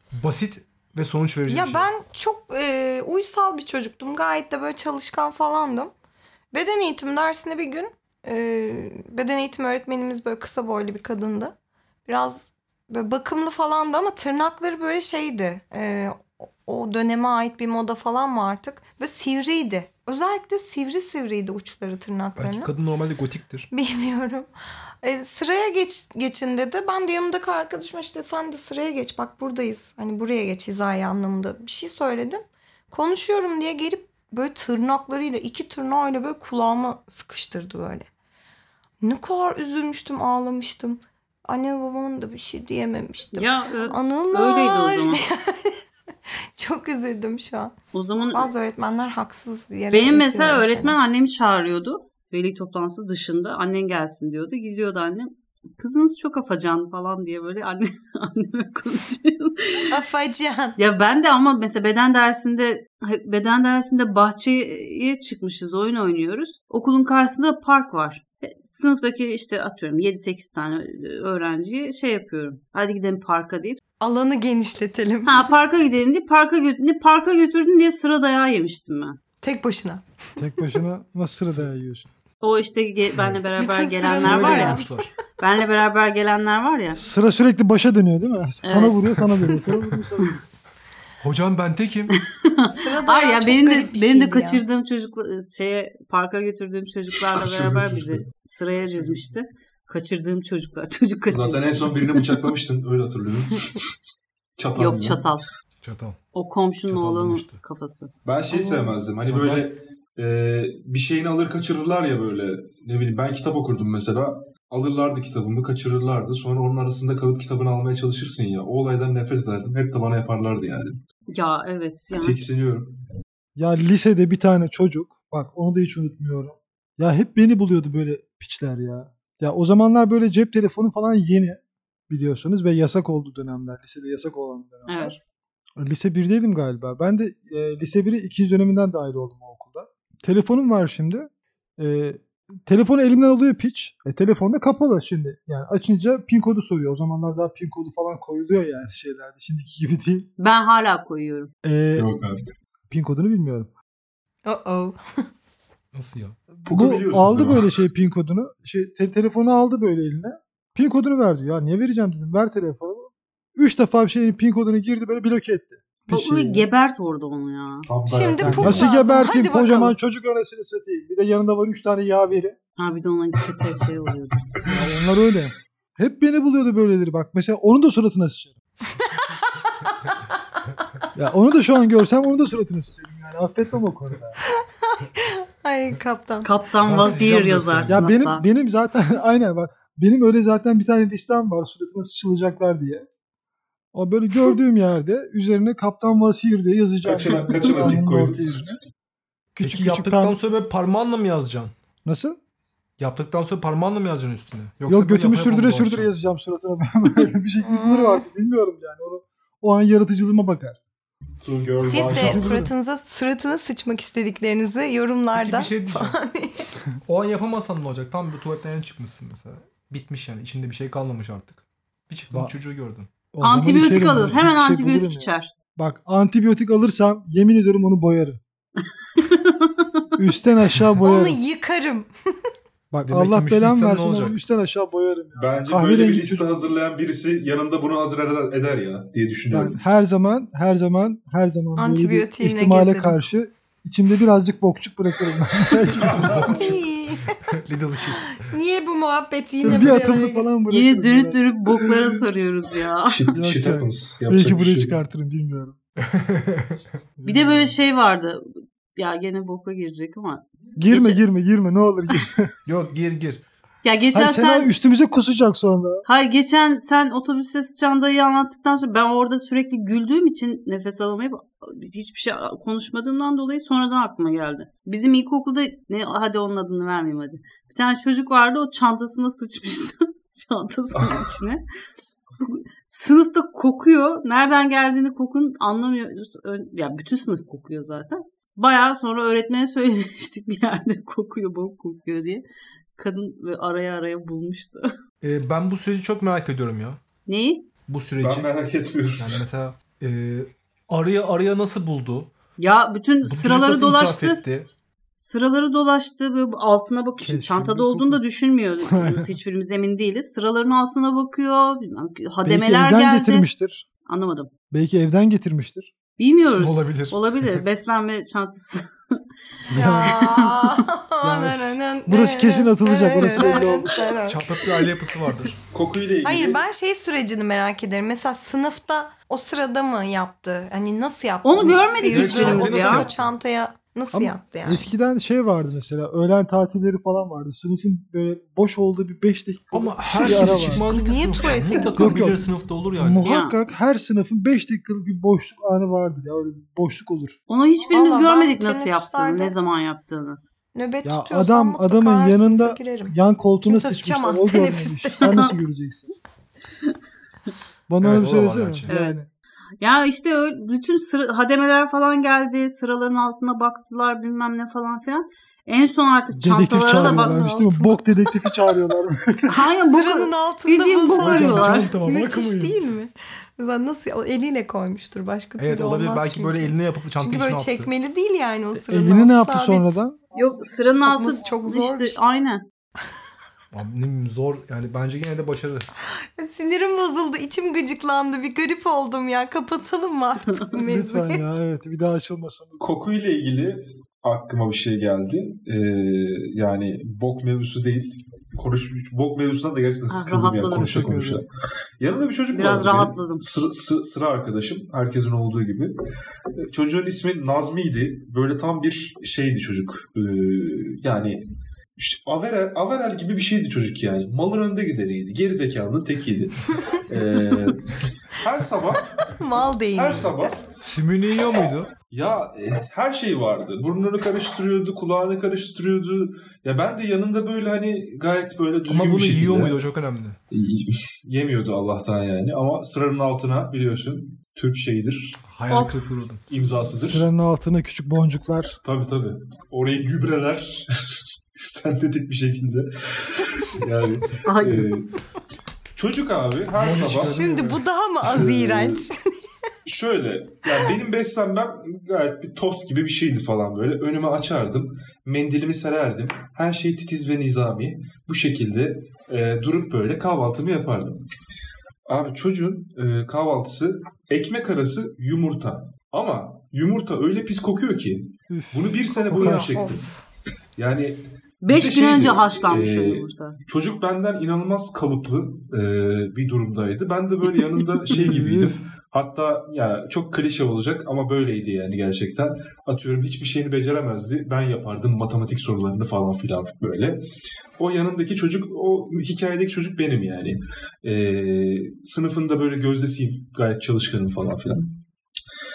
Basit ve sonuç verici Ya bir şey. ben çok e, uysal bir çocuktum. Gayet de böyle çalışkan falandım. Beden eğitim dersinde bir gün e, beden eğitimi öğretmenimiz böyle kısa boylu bir kadındı. Biraz böyle bakımlı falandı ama tırnakları böyle şeydi. E, o- o döneme ait bir moda falan mı artık? Böyle sivriydi. Özellikle sivri sivriydi uçları Belki tırnaklarının. kadın normalde gotiktir. Bilmiyorum. E, sıraya geç, geçin dedi. Ben de yanımdaki arkadaşıma işte sen de sıraya geç bak buradayız. Hani buraya geç hizaya anlamında bir şey söyledim. Konuşuyorum diye gelip böyle tırnaklarıyla iki tırnağıyla böyle kulağıma sıkıştırdı böyle. Ne kadar üzülmüştüm ağlamıştım. Anne babamın da bir şey diyememiştim. ya e, Anılar. öyleydi o zaman. diye. Çok üzüldüm şu an. o zaman Bazı öğretmenler haksız yere Benim mesela eğitiyorlar öğretmen şeyler. annemi çağırıyordu. Veli toplantısı dışında annen gelsin diyordu. Gidiyordu annem. Kızınız çok afacan falan diye böyle anne, anneme konuşuyordu. hani. Afacan. ya ben de ama mesela beden dersinde beden dersinde bahçeye çıkmışız oyun oynuyoruz. Okulun karşısında park var. E, Sınıftaki işte atıyorum 7-8 tane e, öğrenciye şey yapıyorum. Hadi gidelim parka deyip. Alanı genişletelim. Ha parka gidelim diye parka götürdün, parka götürdün diye sıra dayağı yemiştim ben. Tek başına. Tek başına nasıl sıra dayağı yiyorsun? O işte ge- benle beraber Bütün gelenler sınıfı var Öyle ya. yapmışlar. Benle beraber gelenler var ya. Sıra sürekli başa dönüyor değil mi? Sana Evet. vuruyor, sana vuruyor, sana vuruyor, sana vuruyor. Hocam ben tekim. Sırada Hayır ya çok benim de garip bir benim de şeydi ya. kaçırdığım çocukla e, şeye parka götürdüğüm çocuklarla Kaçırdığım beraber çocuklar. bizi sıraya dizmişti. Kaçırdığım çocuklar. Çocuk kaçırdı. Zaten en son birini bıçaklamıştın öyle hatırlıyorum. Çatal Yok gibi. çatal. Çatal. O komşunun Çatal oğlanın bulmuştu. kafası. Ben şey Ama- sevmezdim. Hani Ama- böyle e, bir şeyini alır kaçırırlar ya böyle. Ne bileyim ben kitap okurdum mesela. Alırlardı kitabımı kaçırırlardı. Sonra onun arasında kalıp kitabını almaya çalışırsın ya. O olaydan nefret ederdim. Hep de bana yaparlardı yani. Ya evet. Yani. Tiksiniyorum. Ya lisede bir tane çocuk bak onu da hiç unutmuyorum. Ya hep beni buluyordu böyle piçler ya. Ya o zamanlar böyle cep telefonu falan yeni biliyorsunuz ve yasak olduğu dönemler. Lisede yasak olan dönemler. E, Evet. Lise 1'deydim galiba. Ben de e, lise 1'e ikinci döneminden dahil oldum o okulda. Telefonum var şimdi. E, telefonu elimden alıyor piç. E, telefon da kapalı şimdi. Yani açınca pin kodu soruyor. O zamanlar daha pin kodu falan koyuluyor yani şeylerde. Şimdiki gibi değil. Ben hala koyuyorum. E, Yok abi. pin kodunu bilmiyorum. Uh-oh. Nasıl ya? Puka Bu biliyorsun aldı değil mi? böyle şey pin kodunu. Şey, te- telefonu aldı böyle eline. Pin kodunu verdi. Ya niye vereceğim dedim. Ver telefonu. Üç defa bir şeyin pin kodunu girdi böyle bloke etti. Bu Piçi şey ya. gebert orada onu ya. Tam da- Şimdi Yani pul nasıl lazım. geberteyim Hadi kocaman bakalım. çocuk anasını satayım. Bir de yanında var üç tane yaveri. Ha bir de ona çete şey oluyordu. Ya onlar öyle. Hep beni buluyordu böyleleri bak. Mesela onun da suratına sıçarım. ya onu da şu an görsem onun da suratına sıçarım yani. Affetmem o konuda. Ay kaptan. Kaptan Ben Vazir sıçacağım yazarsın Ya benim hatta. benim zaten aynen bak. Benim öyle zaten bir tane listem var suratına sıçılacaklar diye. O böyle gördüğüm yerde üzerine Kaptan Vasir diye yazacağım. Kaçına- kaçına Kaptanın tik koydum. orta yerine. Küçük Peki küçük yaptıktan tam... sonra böyle parmağınla mı yazacaksın? Nasıl? Yaptıktan sonra parmağınla mı yazacaksın üstüne? Yok böyle götümü yapa yapa mı sürdüre sürdüre dolaşacaksın? yazacağım suratına. Ben böyle bir şekilde var. Bilmiyorum yani. Onu, o an yaratıcılığıma bakar. Two girl, Siz one shot. de suratınıza suratına sıçmak istediklerinizi yorumlarda. Peki bir şey diyeceğim. o an yapamazsan ne olacak? Tam bir tuvaletten yeni çıkmışsın mesela. Bitmiş yani. içinde bir şey kalmamış artık. Bir çıktın Ba- çocuğu gördün. O zaman Antibiyotik içerim alır. yani. Bir Hemen şey antibiyotik bulurum yani. içer. Bak antibiyotik alırsam yemin ediyorum onu boyarım. üstten aşağı Onu boyarım. yıkarım. Bak Demek ki Allah müşterisi belamı ne versin onu olacak? üstten aşağı boyarım. Ya. Bence böyle Kahverengi bir liste hazırlayan birisi yanında bunu hazır eder, eder ya diye Ben düşünüyorum. her zaman her zaman her zaman böyle bir Antibiyotiğimle ihtimale gezerim. karşı içimde birazcık bokçuk bırakırım. İyi. Little shit. Niye bu muhabbet yine bir buraya atımlı böyle- falan bırakırım. Yine dönüp ya. dönüp boklara sarıyoruz ya. Shit, Yok shit ya. happens. Yapacak Belki bir buraya şey yok. çıkartırım bilmiyorum. Bir de böyle şey vardı. Ya gene boka girecek ama. Girme Geçen- girme girme ne olur girme. Yok gir gir. Ya geçen Hayır, sen Sena üstümüze kusacak sonra. Hayır geçen sen otobüste sıçandayı anlattıktan sonra ben orada sürekli güldüğüm için nefes alamayıp hiçbir şey konuşmadığımdan dolayı sonradan aklıma geldi. Bizim ilkokulda ne hadi onun adını vermeyeyim hadi. Bir tane çocuk vardı o çantasına sıçmıştı. çantasının içine. Sınıfta kokuyor. Nereden geldiğini kokun anlamıyor. Ya bütün sınıf kokuyor zaten. Bayağı sonra öğretmene söylemiştik bir yerde kokuyor bok kokuyor diye. Kadın ve araya araya bulmuştu. Ee, ben bu süreci çok merak ediyorum ya. Neyi? Bu süreci. Ben merak etmiyorum. Yani mesela e, araya araya nasıl buldu? Ya bütün Bu çocuk sıraları nasıl itiraf dolaştı. etti? Sıraları dolaştı. Böyle bu altına bakıyor. Şimdi Keşke Çantada bir olduğunu koku. da düşünmüyor. Biz hiçbirimiz emin değiliz. Sıraların altına bakıyor. Bilmem, Belki Hademeler evden geldi. getirmiştir. Anlamadım. Belki evden getirmiştir. Bilmiyoruz. Olabilir. Olabilir. Beslenme çantası. Ya. burası kesin atılacak, burası belli oldu. Çatlak bir aile yapısı vardır. Kokuyla ilgili Hayır ben şey sürecini merak ederim. Mesela sınıfta o sırada mı yaptı? Hani nasıl yaptı? Onu Nasıl görmedik yürüdü? hiçbirimiz Onu ya. sonra çantaya nasıl Ama yaptı yani? Eskiden şey vardı mesela öğlen tatilleri falan vardı. Sınıfın böyle boş olduğu bir 5 dakika. Ama Bir ara var. herkes çıkmazdı ki Niye sınıfta. tuvalete Mutlaka gidiyor? birileri sınıfta olur yani. Muhakkak her sınıfın 5 dakikalık bir boşluk anı vardır. Ya öyle bir boşluk olur. Onu hiçbirimiz Vallahi ben görmedik nasıl yaptığını, teneffüslerde- ne zaman yaptığını. Nöbet Ya tutuyorsan adam- mutlaka adamın her sınıfa yanında- girerim. Yan koltuğuna Kimse sıçmışlar. sıçamaz O teneffüste. görmemiş. Sen nasıl göreceksin? Bana şey Evet, onu o da var söylesene. gerçi. Evet. Ya işte öyle, bütün sıra, hademeler falan geldi. Sıraların altına baktılar bilmem ne falan filan. En son artık Dedektif çantalara da çağırıyorlarmış değil baktılar. mi? Bok dedektifi çağırıyorlar. Aynen bu Sıranın altında bildiğin bu bulsa. arıyorlar. Müthiş değil mi? Zaten nasıl o eliyle koymuştur başka Evet türlü olabilir. olmaz Belki çünkü. böyle eline yapıp çantanın Çünkü içine böyle attı. çekmeli değil yani o sıranın E, Elini ne altı yaptı sabit. sonradan? Yok sıranın altı Yapması çok zor bir işte şey. aynen. Abi zor yani bence yine de başarı. Sinirim bozuldu, içim gıcıklandı. Bir garip oldum ya. Kapatalım mı artık bu mevzuyu? Lütfen ya evet bir daha açılmasın. Kokuyla ilgili aklıma bir şey geldi. Ee, yani bok mevzusu değil. Konuş, bok mevzusundan da gerçekten Ah, sıkıldım yani rahatladım. konuşa Teşekkür konuşa. ederim. Yanımda bir çocuk Biraz vardı benim. rahatladım. Sıra, sı- sıra arkadaşım. Herkesin olduğu gibi. Ee, Çocuğun ismi Nazmi'ydi. Böyle tam bir şeydi çocuk. Ee, yani işte Averel, Averel gibi bir şeydi çocuk yani. Malın önde gideriydi. Geri zekalının tekiydi. Ee, her sabah Mal değil. her şey sabah Sümüğünü yiyor muydu? ya e, her şey vardı. Burnunu karıştırıyordu, kulağını karıştırıyordu. Ya ben de yanında böyle hani gayet böyle düzgün Ama bunu bir şekilde... yiyor muydu o çok önemli. Yemiyordu Allah'tan yani ama sıranın altına biliyorsun Türk şeyidir, Hayal Of. kırıklığı uğradım. imzasıdır. Sıranın altına küçük boncuklar. Tabii tabii. Orayı gübreler sentetik bir şekilde. yani Ay, e, çocuk abi her Bunu sabah çıkarıyor. Şimdi bu daha mı az iğrenç? Şöyle yani benim beslenmem gayet bir tost gibi bir şeydi falan böyle. Önüme açardım. Mendilimi sererdim. Her şey titiz ve nizami. Bu şekilde e, durup böyle kahvaltımı yapardım. Abi çocuğun e, kahvaltısı ekmek arası yumurta. Ama yumurta öyle pis kokuyor ki. Üf. Bunu bir sene Kokar. boyunca çektim. Of. Yani Beş Bir gün de şey şeydi, önce haşlanmış e, o yumurta. çocuk benden inanılmaz kalıplı e, bir durumdaydı. Ben de böyle yanında şey gibiydim. Hatta ya çok klişe olacak ama böyleydi yani gerçekten. Atıyorum hiçbir şeyini beceremezdi. Ben yapardım matematik sorularını falan filan böyle. O yanındaki çocuk, o hikayedeki çocuk benim yani. Ee, sınıfında böyle gözdesiyim. Gayet çalışkanım falan filan.